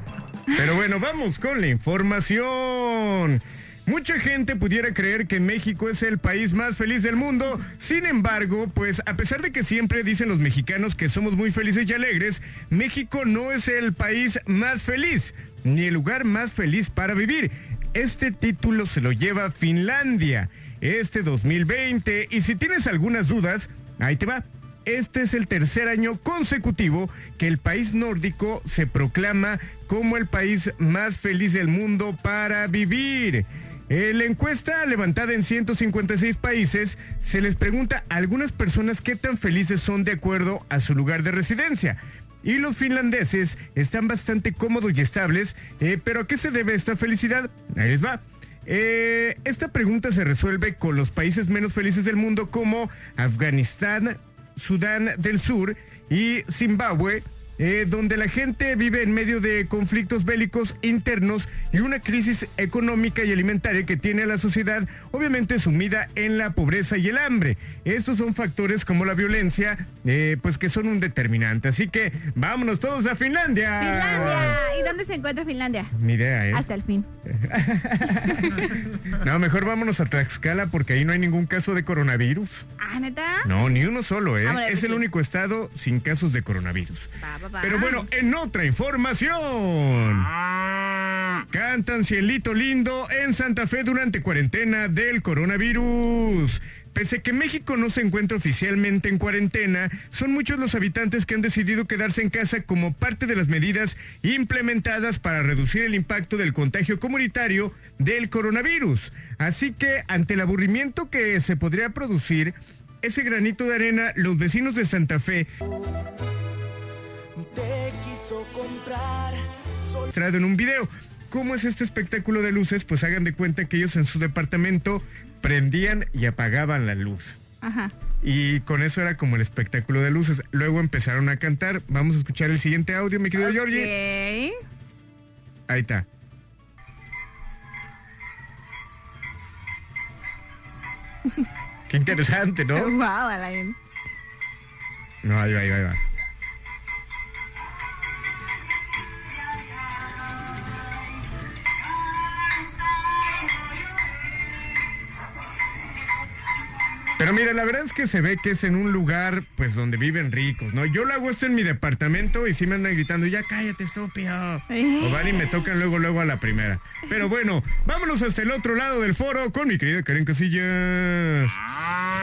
Pero bueno, vamos con la información. Mucha gente pudiera creer que México es el país más feliz del mundo. Sin embargo, pues a pesar de que siempre dicen los mexicanos que somos muy felices y alegres, México no es el país más feliz, ni el lugar más feliz para vivir. Este título se lo lleva Finlandia este 2020. Y si tienes algunas dudas, ahí te va. Este es el tercer año consecutivo que el país nórdico se proclama como el país más feliz del mundo para vivir. En la encuesta levantada en 156 países se les pregunta a algunas personas qué tan felices son de acuerdo a su lugar de residencia. Y los finlandeses están bastante cómodos y estables, eh, pero ¿a qué se debe esta felicidad? Ahí les va. Eh, esta pregunta se resuelve con los países menos felices del mundo como Afganistán, Sudán del Sur y Zimbabue, eh, donde la gente vive en medio de conflictos bélicos internos y una crisis económica y alimentaria que tiene a la sociedad obviamente sumida en la pobreza y el hambre. Estos son factores como la violencia, eh, pues que son un determinante. Así que vámonos todos a Finlandia. Finlandia. ¿Y dónde se encuentra Finlandia? Ni idea, ¿eh? Hasta el fin. No, mejor vámonos a Tlaxcala porque ahí no hay ningún caso de coronavirus. Ah, neta. No, ni uno solo, ¿eh? Vámonos, es el Ricky. único estado sin casos de coronavirus. pues Va, va, va. Pero bueno, en otra información. Cantan Cielito Lindo en Santa Fe durante cuarentena del coronavirus. Pese que México no se encuentra oficialmente en cuarentena, son muchos los habitantes que han decidido quedarse en casa como parte de las medidas implementadas para reducir el impacto del contagio comunitario del coronavirus. Así que ante el aburrimiento que se podría producir, ese granito de arena, los vecinos de Santa Fe Te quiso comprar. Sol... mostrado en un video. ¿Cómo es este espectáculo de luces? Pues hagan de cuenta que ellos en su departamento prendían y apagaban la luz. Ajá. Y con eso era como el espectáculo de luces. Luego empezaron a cantar. Vamos a escuchar el siguiente audio, mi querido Georgie. Ok. Ahí está. Qué interesante, ¿no? Guau, Alain. No, ahí va, ahí va, ahí va. Pero mira, la verdad es que se ve que es en un lugar, pues, donde viven ricos, ¿no? Yo lo hago esto en mi departamento y sí me andan gritando, ya cállate, estúpido. O van y me tocan luego, luego a la primera. Pero bueno, vámonos hasta el otro lado del foro con mi querida Karen Casillas.